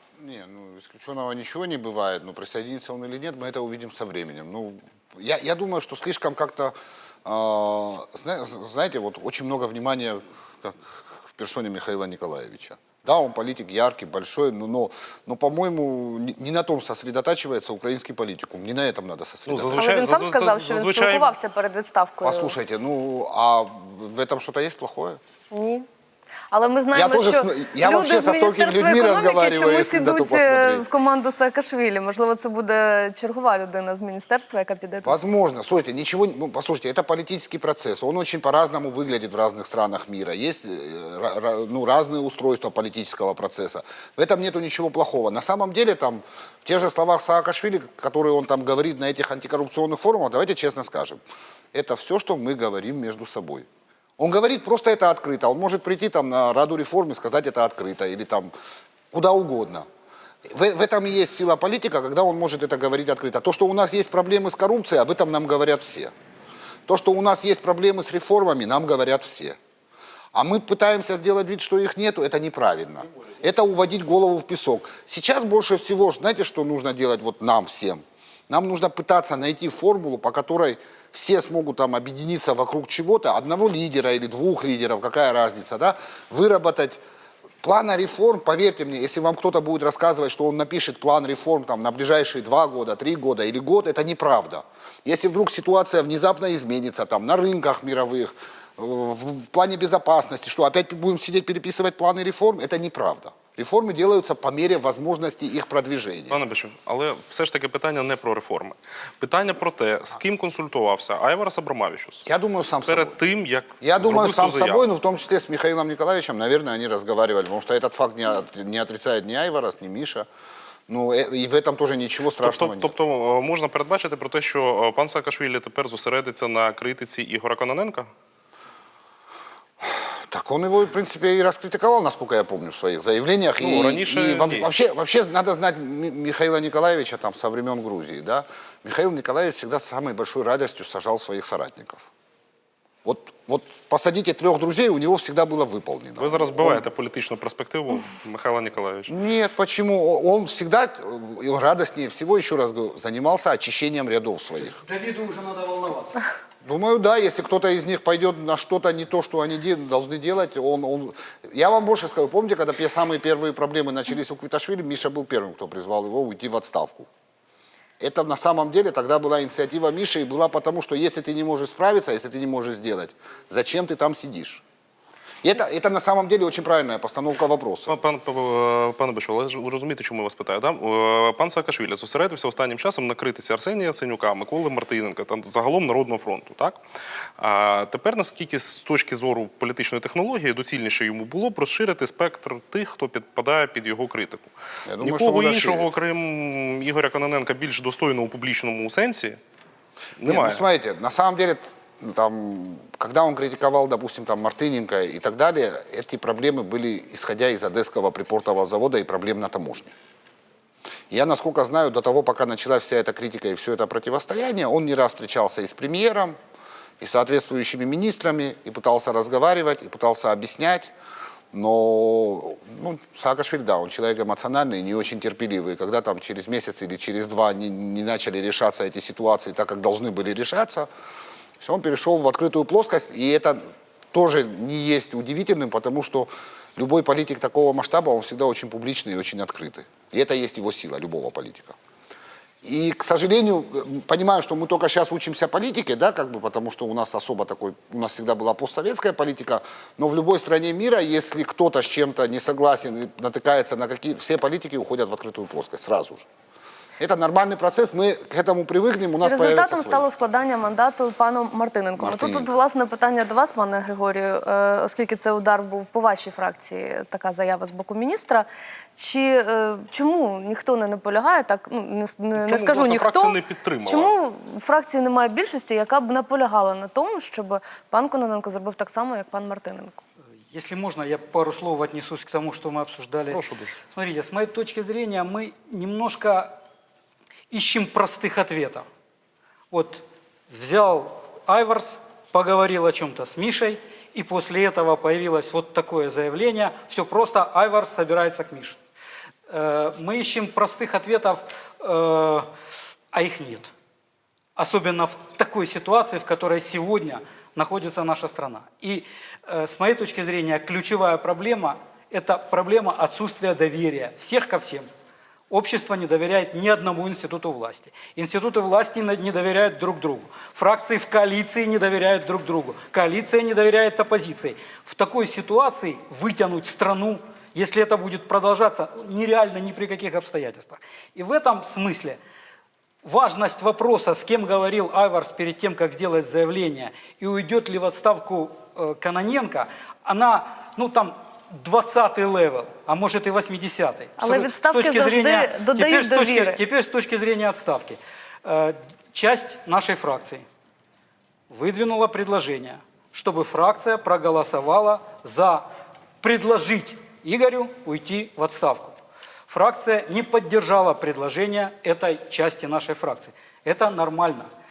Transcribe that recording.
Не, ну исключенного ничего не бывает, но присоединится он или нет, мы это увидим со временем. Ну, я, я думаю, что слишком как-то, э, знаете, вот очень много внимания как, к персоне Михаила Николаевича. Да, он политик яркий, большой, но, но, но по-моему, не, не на том сосредотачивается украинский политикум, не на этом надо ну, сосредотачиваться. Ну, зазвичай, а вот він сам сказав, що він зазвичай... спілкувався перед відставкою. Послушайте, ну а в этом что-то есть плохое? Нет. Але ми знаємо, я що я люди з міністерства економіки чомусь ідуть в команду Саакашвілі. Можливо, це буде чергова людина з міністерства, яка піде. Тут. Возможно. Слушайте, ничего, ну, послушайте, это политический процесс. Он очень по-разному выглядит в разных странах мира. Есть э, ну, разные устройства политического процесса. В этом нету ничего плохого. На самом деле, там, в тех же словах Саакашвили, которые он там говорит на этих антикоррупционных форумах, давайте честно скажем, это все, что мы говорим между собой. Он говорит просто это открыто. Он может прийти там на Раду реформ и сказать это открыто. Или там куда угодно. В, в этом и есть сила политика, когда он может это говорить открыто. То, что у нас есть проблемы с коррупцией, об этом нам говорят все. То, что у нас есть проблемы с реформами, нам говорят все. А мы пытаемся сделать вид, что их нету, это неправильно. Это уводить голову в песок. Сейчас больше всего, знаете, что нужно делать вот нам всем? Нам нужно пытаться найти формулу, по которой все смогут там объединиться вокруг чего-то, одного лидера или двух лидеров, какая разница, да, выработать Плана реформ, поверьте мне, если вам кто-то будет рассказывать, что он напишет план реформ там, на ближайшие два года, три года или год, это неправда. Если вдруг ситуация внезапно изменится там, на рынках мировых, э, в, плане безопасности, что опять будем сидеть переписывать планы реформ, это неправда. Реформи ділаються по мірі можливості їх продвіження. Пане Бачу, але все ж таки питання не про реформи. Питання про те, з ким консультувався Айварас Абрамавічус. Я думаю, сам перед собой. тим як я думаю, сам заяву. собою, ну в тому числі з Михайлом Ніколаєвичем, мабуть, вони розмовляли, тому що цей факт не, не отрицає ні Айварас, ні Міша. Ну э, і в этом теж нічого страшного. Тобто, тобто э, можна передбачити про те, що э, пан Саакашвілі тепер зосередиться на критиці Ігора Кононенка? Так он его, в принципе, и раскритиковал, насколько я помню, в своих заявлениях. Ну, и, раньше... И вообще, вообще надо знать Михаила Николаевича там со времен Грузии, да? Михаил Николаевич всегда с самой большой радостью сажал своих соратников. Вот, от посадите трех друзей, у него всегда было выполнено. Ви зараз збиваєте політичну перспективу Михаила Николаевича. Нет, почему? Он всегда э, радостнее всего, еще раз говорю, занимался очищением рядов своих. Давиду уже надо волноваться. Думаю, да, если кто-то из них пойдет на что-то не то, что они де- должны делать, он, он... Я вам больше скажу, помните, когда самые первые проблемы начались у Квиташвили, Миша был первым, кто призвал его уйти в отставку. Это на самом деле тогда была инициатива Миши, и была потому, что если ты не можешь справиться, если ты не можешь сделать, зачем ты там сидишь? И это, это на самом деле очень правильная постановка вопроса. Пан, пан, пане ж ви розумієте, чому я вас питаю? Да? Е, Пан Саакашвілі зосередився останнім часом на критиці Арсенія Яценюка, Миколи Мартиненка та загалом Народного фронту. Так? А тепер, наскільки з точки зору політичної технології, доцільніше йому було б розширити спектр тих, хто підпадає під його критику. Я думаю, Нікого що іншого, окрім Ігоря Кононенка, більш достойного у публічному сенсі Нет, немає. ну, смотрите, на самом деле, ну, там, когда он критиковал, допустим, там, Мартыненко и так далее, эти проблемы были, исходя из Одесского припортового завода и проблем на таможне. Я, насколько знаю, до того, пока началась вся эта критика и все это противостояние, он не раз встречался и с премьером, и соответствующими министрами, и пытался разговаривать, и пытался объяснять. Но ну, Саакашвили, да, он человек эмоциональный, не очень терпеливый. Когда там через месяц или через два не, не начали решаться эти ситуации так, как должны были решаться, всё, он перешел в открытую плоскость. И это тоже не есть удивительным, потому что любой политик такого масштаба, он всегда очень публичный и очень открытый. И это есть его сила, любого политика. И, к сожалению, понимаю, что мы только сейчас учимся политике, да, как бы, потому что у нас особо такой, у нас всегда была постсоветская политика, но в любой стране мира, если кто-то с чем-то не согласен и натыкается на какие, все политики уходят в открытую плоскость сразу же. Это нормальный процесс, мы к этому привыкнем, у нас Результатом появится стало складання мандату пану ну, Мартиненко. Тут, тут, власне, питання до вас, пане Григорію, е, оскільки це удар був по вашій фракції, така заява з боку міністра. Чи е, чому ніхто не наполягає? Так ну не, с- не, не скажу ніхто. не підтримала? Чому фракції немає більшості, яка б наполягала на тому, щоб пан Кононенко зробив так само, як пан Мартиненко? Если можно, я пару слов отнесусь к тому, что мы обсуждали. Прошу, Смотрите, с моей точки зрения, мы немножко ищем простых ответов. Вот взял Айварс, поговорил о чем-то с Мишей, и после этого появилось вот такое заявление. Все просто, Айварс собирается к Мише. Э, Мы ищем простых ответов, э, а их нет. Особенно в такой ситуации, в которой сегодня находится наша страна. И э, с моей точки зрения ключевая проблема – это проблема отсутствия доверия всех ко всем. Общество не доверяет ни одному институту власти. Институты власти не доверяют друг другу. Фракции в коалиции не доверяют друг другу. Коалиция не доверяет оппозиции. В такой ситуации вытянуть страну, если это будет продолжаться, нереально ни при каких обстоятельствах. И в этом смысле важность вопроса, с кем говорил Айварс перед тем, как сделать заявление, и уйдет ли в отставку э, Каноненко, она, ну там, 20-й левел, а может и 80-й. Але С- с відставки точки завжди зрения- додають теперь с точки- довіри. Теперь с точки зрения отставки. Э, Часть нашей фракции выдвинула предложение, чтобы фракция проголосовала за предложить Игорю уйти в отставку. Фракция не поддержала предложение этой части нашей фракции. Это нормально.